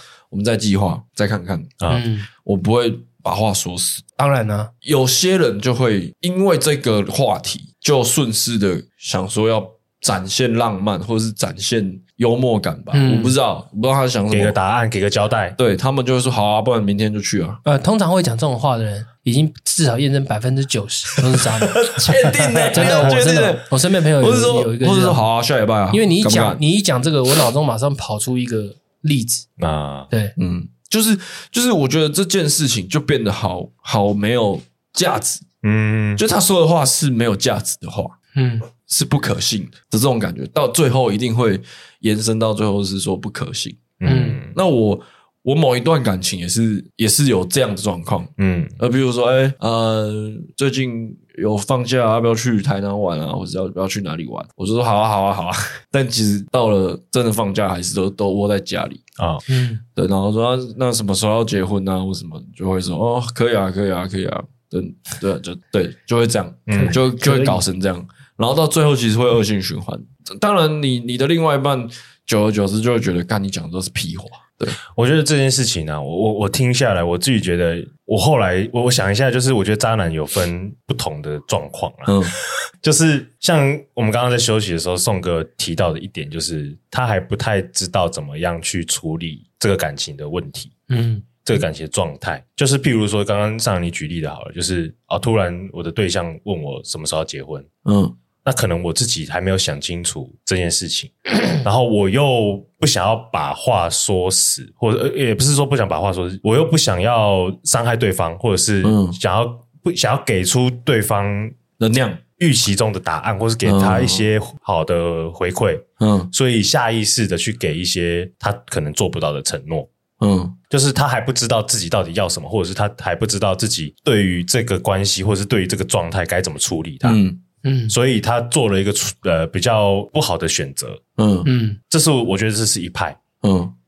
我们再计划，再看看，啊嗯，我不会把话说死。当然啦，有些人就会因为这个话题，就顺势的想说要展现浪漫，或者是展现幽默感吧。嗯我不知道，我不知道他想什给个么。答案，给个交代，对他们就会说好啊，不然明天就去 啊。呃，通常会讲这种话的人，已经至少验证百分之九十都是渣男。确定的，真的，我真的，我身边朋友不有是说，有一个不这是说种好啊，下礼拜啊。因为你一敢不敢讲你一讲这个，我脑中马上跑出一个例子，啊对，嗯，就是就是，我觉得这件事情就变得好好没有价值，嗯就他说的话是没有价值的话，嗯是不可信的这种感觉，到最后一定会延伸到最后是说不可信。嗯那我我某一段感情也是也是有这样的状况，嗯呃，比如说，哎、呃，最近有放假、啊，要不要去台南玩啊？或者要不要去哪里玩？我就说好啊，好啊，好 啊。但其实到了真的放假，还是都都窝在家里。啊嗯对，然后说、啊那什么时候要结婚啊，或什么，就会说哦，可以啊，可以啊，可以啊。对对，就对，就会这样，嗯就就可会以搞成这样，然后到最后其实会恶性循环。当然你，你的另外一半久而久之就会觉得，干你讲的都是屁话，对，我觉得这件事情啊，我我我听下来，我自己觉得，我后来我我想一下，就是我觉得渣男有分不同的状况啊，嗯就是像我们刚刚在休息的时候，宋哥提到的一点，就是他还不太知道怎么样去处理这个感情的问题。嗯这个感情的状态，就是譬如说，刚刚上你举例的好了，就是啊，突然我的对象问我什么时候要结婚，嗯那可能我自己还没有想清楚这件事情，然后我又不想要把话说死，或者呃也不是说不想把话说死，我又不想要伤害对方，或者是嗯想要、不想要给出对方能量，预期中的答案，或是给他一些好的回馈，嗯所以下意识的去给一些他可能做不到的承诺。嗯就是他还不知道自己到底要什么，或者是他还不知道自己对于这个关系，或者是对于这个状态该怎么处理他，嗯嗯所以他做了一个出呃比较不好的选择。嗯嗯这是我觉得这是一派，嗯